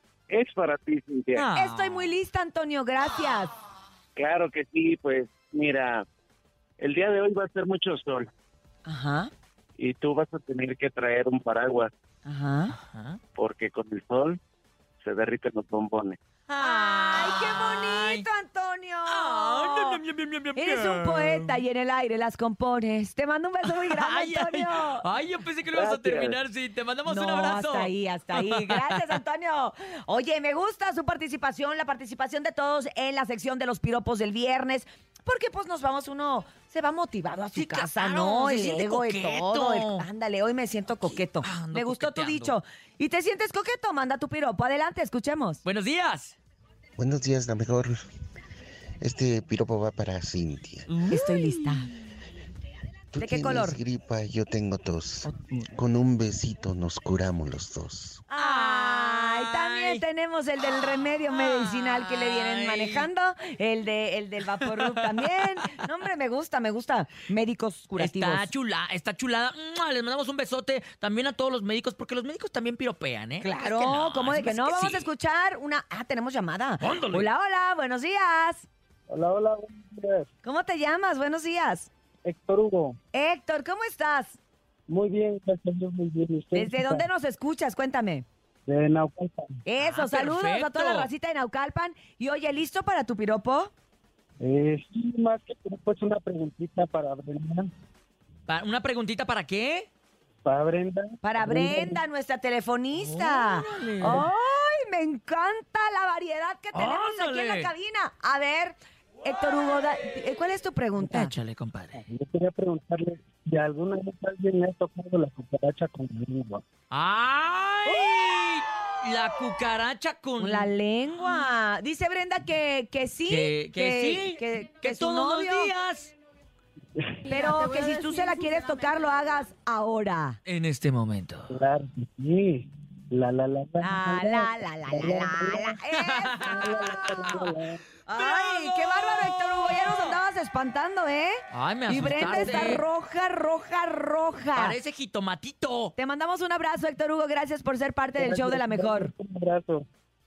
Es para ti, Cintia. Ah. Estoy muy lista, Antonio, gracias. Claro que sí, pues mira, el día de hoy va a ser mucho sol Ajá, y tú vas a tener que traer un paraguas ajá. porque con el sol se derriten los bombones. ¡Ay, qué bonito, Antonio! Ah, Eres un poeta y en el aire las compones. Te mando un beso muy Ay, grande, ay, Antonio. ay, yo pensé que lo ibas a Gracias. terminar, sí. Te mandamos un No, abrazo. Hasta ahí, hasta ahí. Gracias, Antonio. Oye, me gusta su participación, la participación de todos en la sección de los piropos del viernes. Porque pues nos vamos, uno se va motivado a su casa, claro, ¿no? se El siente ego y coqueto. todo. el- ándale, hoy me siento coqueto. me gustó tu dicho. ¿Y te sientes coqueto? Manda tu piropo. Adelante, escuchemos. Buenos días. Buenos días, la mejor. Este piropo va para Cintia. Uh, Estoy lista. Tú ¿De qué tienes color? gripa, yo tengo tos. Con un besito nos curamos los dos. Ay, también tenemos el del remedio medicinal que le vienen manejando, el de el del vaporub también. No, hombre, me gusta, me gusta. Médicos curativos. Está chula, está chulada. ¡Mua! Les mandamos un besote también a todos los médicos, porque los médicos también piropean, ¿eh? Claro, Es que no, ¿cómo de es que no? Vamos sí. a escuchar una. Ah, tenemos llamada. Ándale. Hola, hola, buenos días. Hola, hola, buenos días. ¿Cómo te llamas? Buenos días. Héctor Hugo. Héctor, ¿cómo estás? Muy bien, gracias a Dios, muy bien. ¿Y usted? ¿Desde dónde nos escuchas? Cuéntame. De Naucalpan. Eso, Ah, saludos a toda perfecto. la racita de Naucalpan. Y oye, ¿listo para tu piropo? Eh, sí, más que todo, pues una preguntita para Brenda. Pa- ¿Una preguntita para qué? Para Brenda. Para Brenda, nuestra telefonista. Oh. Órale. ¡Ay, me encanta la variedad que tenemos aquí en Ándale. la cabina! A ver, Héctor Hugo, da- eh, ¿cuál es tu pregunta? Échale, compadre. Yo quería preguntarle si alguna vez alguien le ha tocado la cucaracha con la lengua. ¡Ay! La cucaracha con La lengua. Dice Brenda que, que sí. Que- que sí, Que, que su todos los novio, días. Pero que si tú se la quieres tocar, lo hagas ahora. En este momento. Claro, que sí. La, la, la, la. La, Ah, la, la, la, la, la, la. ¡Eso! ¡Ay, qué bárbaro, Héctor Hugo! Ya nos andabas espantando, ¿eh? Ay, me Y Brenda está asustaste. roja, roja, roja. Parece jitomatito. Te mandamos un abrazo, Héctor Hugo. Gracias por ser parte del show de la mejor. Un abrazo.